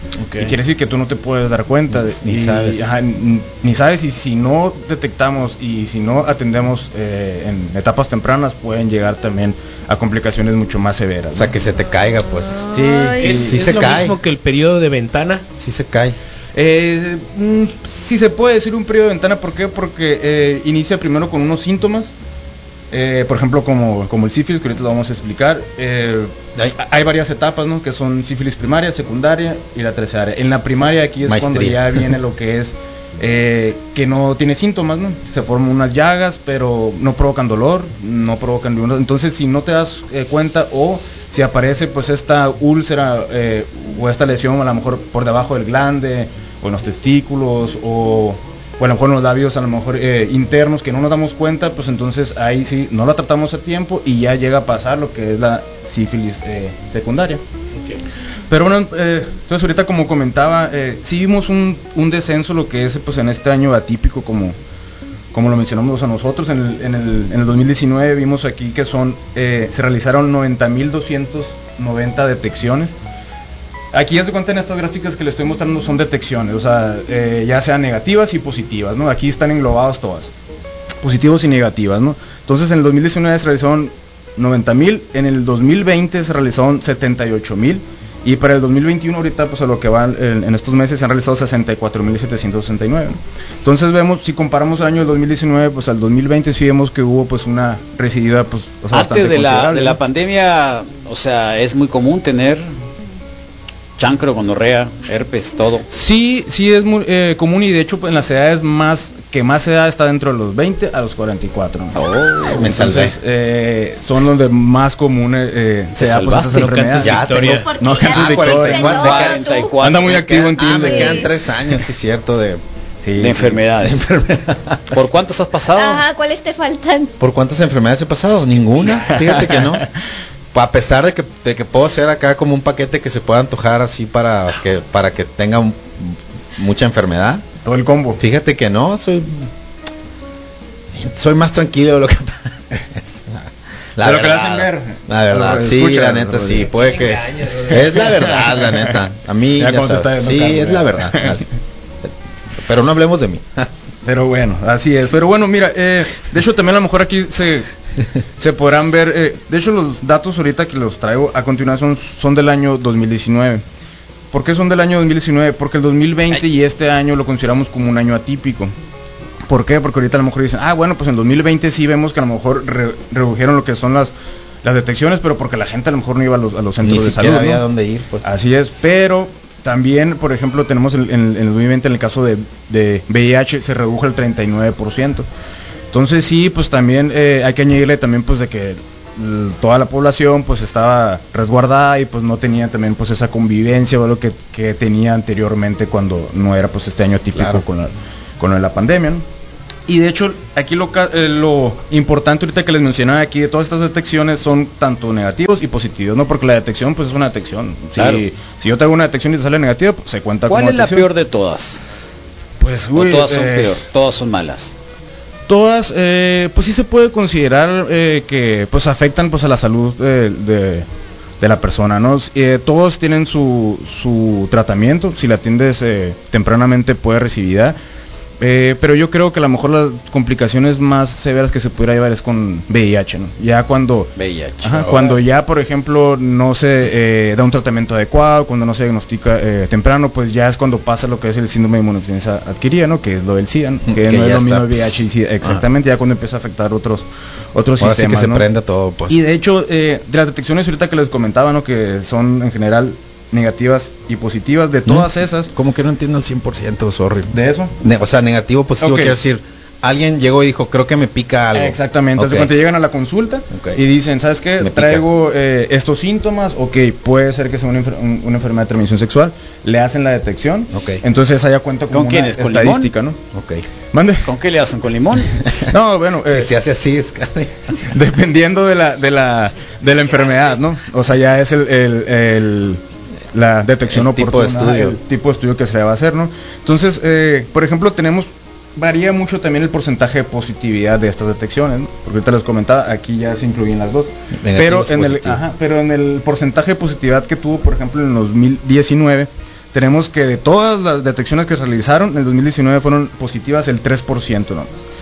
Y quiere decir que tú no te puedes dar cuenta. de- Ni y- sabes. ajá, n- ni sabes. Y si no detectamos y si no atendemos eh, en etapas tempranas, pueden llegar también a complicaciones mucho más severas. O ¿no? sea, que se te caiga, pues. Sí, Ay. Sí, Es, sí es se lo cae. mismo que el periodo de ventana. Sí se cae. Eh, mm, si se puede decir un periodo de ventana, ¿por qué? Porque eh, inicia primero con unos síntomas, eh, por ejemplo como, como el sífilis, que ahorita lo vamos a explicar. eh, Ay. ha- hay varias etapas, ¿no? Que son sífilis primaria, secundaria y la terciaria. En la primaria aquí es cuando Maestría. ya viene lo que es eh, que no tiene síntomas, ¿no? Se forman unas llagas, pero no provocan dolor, no provocan ningún... Entonces, si no te das eh, cuenta o si aparece pues esta úlcera eh, o esta lesión a lo mejor por debajo del glande o en los testículos o, o a lo mejor en los labios a lo mejor eh, internos que no nos damos cuenta, pues entonces ahí sí no la tratamos a tiempo y ya llega a pasar lo que es la sífilis eh, secundaria. Pero bueno, eh, entonces ahorita como comentaba, eh, sí vimos un, un descenso lo que es pues en este año atípico como, como lo mencionamos a nosotros, en el, en el, en el 2019 vimos aquí que son, eh, se realizaron 90.290 detecciones. Aquí ya se cuenta en estas gráficas que le estoy mostrando son detecciones, o sea, eh, ya sean negativas y positivas, ¿no? Aquí están englobadas todas, positivos y negativas, ¿no? Entonces en el 2019 se realizaron 90.000, en el 2020 se realizaron 78.000 y para el 2021 ahorita pues a lo que van en, en estos meses se han realizado 64.769. ¿no? Entonces vemos, si comparamos el año del 2019 pues al 2020 sí vemos que hubo pues una recidida pues o sea, bastante Antes de la, considerable, de la ¿no? pandemia, o sea, es muy común tener chancro, gonorrea, herpes, todo. Sí, sí es muy eh, común y de hecho pues, en las edades más que más edad está dentro de los 20 a los 44. ¿no? Oh, me Entonces salvé. eh, son donde más común eh, eh, se Te da pues, estas salvaste, no enfermedades. Ya tengo Porque No, ya Jesús te Victoria. entrenó, tú. 44. Anda muy Me activo en quedan- ah, Tinder. me quedan tres años, sí es cierto, de Sí, De sí. enfermedades. ¿Por cuántas has pasado? Ajá, ¿cuáles te faltan? ¿Por cuántas enfermedades he pasado? Ninguna. Fíjate que no. A pesar de que, de que puedo hacer acá como un paquete que se pueda antojar así para que, para que tenga un- mucha enfermedad. Todo el combo. Fíjate que no, soy, soy más tranquilo de lo que la De lo que le hacen ver. La verdad, Lo- sí, escucha, la neta, sí, Rodrigo. puede que... Engañas, Rodrigo. Es la verdad, la neta. A mí, Ya ya como te sabes. está sí, desnotando, es ya. la verdad. dale. Pero no hablemos de mí. Pero bueno, así es. Pero bueno, mira, eh, de hecho también a lo mejor aquí se, se podrán ver, eh, de hecho los datos ahorita que los traigo a continuación son del año 2019. ¿Por qué son del año 2019? Porque el 2020 y este año lo consideramos como un año atípico. ¿Por qué? Porque ahorita a lo mejor dicen, ah, bueno, pues en 2020 sí vemos que a lo mejor re- redujeron lo que son las, las detecciones, pero porque la gente a lo mejor no iba a los, a los centros Ni de siquiera salud. había ¿no? dónde ir, pues. Así es, pero también, por ejemplo, tenemos en, en- en el 2020 en el caso de, de VIH se redujo el 39%. Entonces sí, pues también eh, hay que añadirle también pues de que l- toda la población pues estaba resguardada y pues no tenía también pues esa convivencia o lo que, que tenía anteriormente cuando no era pues este año típico Claro. con, la, con lo de la pandemia. ¿no? Y de hecho, aquí lo, ca- eh, lo importante ahorita que les mencionaba aquí de todas estas detecciones son tanto negativos y positivos, ¿no? Porque la detección pues es una detección. Si, Claro. si yo te hago una detección y te sale negativa, pues, se cuenta ¿Cuál como es la detección. peor de todas? Pues O uy, todas son eh, peor, todas son malas. Todas, eh, pues sí se puede considerar eh, que pues afectan pues a la salud eh, de, de la persona, ¿no? Eh, todos tienen su, su tratamiento, si la atiendes eh, tempranamente puede recibirla, eh, pero yo creo que a lo mejor las complicaciones más severas que se pudiera llevar es con VIH, ¿no? Ya cuando VIH. Ajá, cuando ya, por ejemplo, no se eh, da un tratamiento adecuado, cuando no se diagnostica eh, temprano, pues ya es cuando pasa lo que es el síndrome de inmunodeficiencia adquirida, ¿no? Que es lo del SIDA, ¿no? que, Mm, Que no es ya lo mismo está. pues. el VIH y SIDA. Exactamente, ya cuando empieza a afectar otros, otros Ahora sí que sistemas, se ¿no? prenda todo, pues. Y de hecho, eh, de las detecciones ahorita que les comentaba, ¿no? Que son en general negativas y positivas, ¿Mm? de todas No, esas, Como que no entiendo al 100%, sorry. de eso. Ne- o sea, negativo, positivo, Ok. quiero decir, alguien llegó y dijo, creo que me pica algo. Exactamente. Ok. Entonces, cuando llegan a la consulta Ok. y dicen, ¿sabes qué? Me pica. Traigo eh, estos síntomas, ok, puede ser que sea una, enfer- un- una enfermedad de transmisión sexual, le hacen la detección, Ok. entonces esa ya cuenta como ¿Con una quiénes? ¿Con estadística, ¿no? Ok. Mande. ¿Con qué le hacen? ¿Con limón? No, bueno, eh, si se hace así, es casi. dependiendo de la, de la, de la enfermedad, ¿no? O sea, ya es el, el- el- la detección El tipo de estudio. el tipo de estudio que se le va a hacer, ¿no? Entonces, eh, por ejemplo, tenemos, varía mucho también el porcentaje de positividad de estas detecciones, ¿no? porque ahorita les comentaba, aquí ya se incluyen las dos. Pero Negativos y en, el, positivos. ajá, pero en el porcentaje de positividad que tuvo, por ejemplo, en 2019, tenemos que de todas las detecciones que se realizaron, en el 2019 fueron positivas el 3% nomás.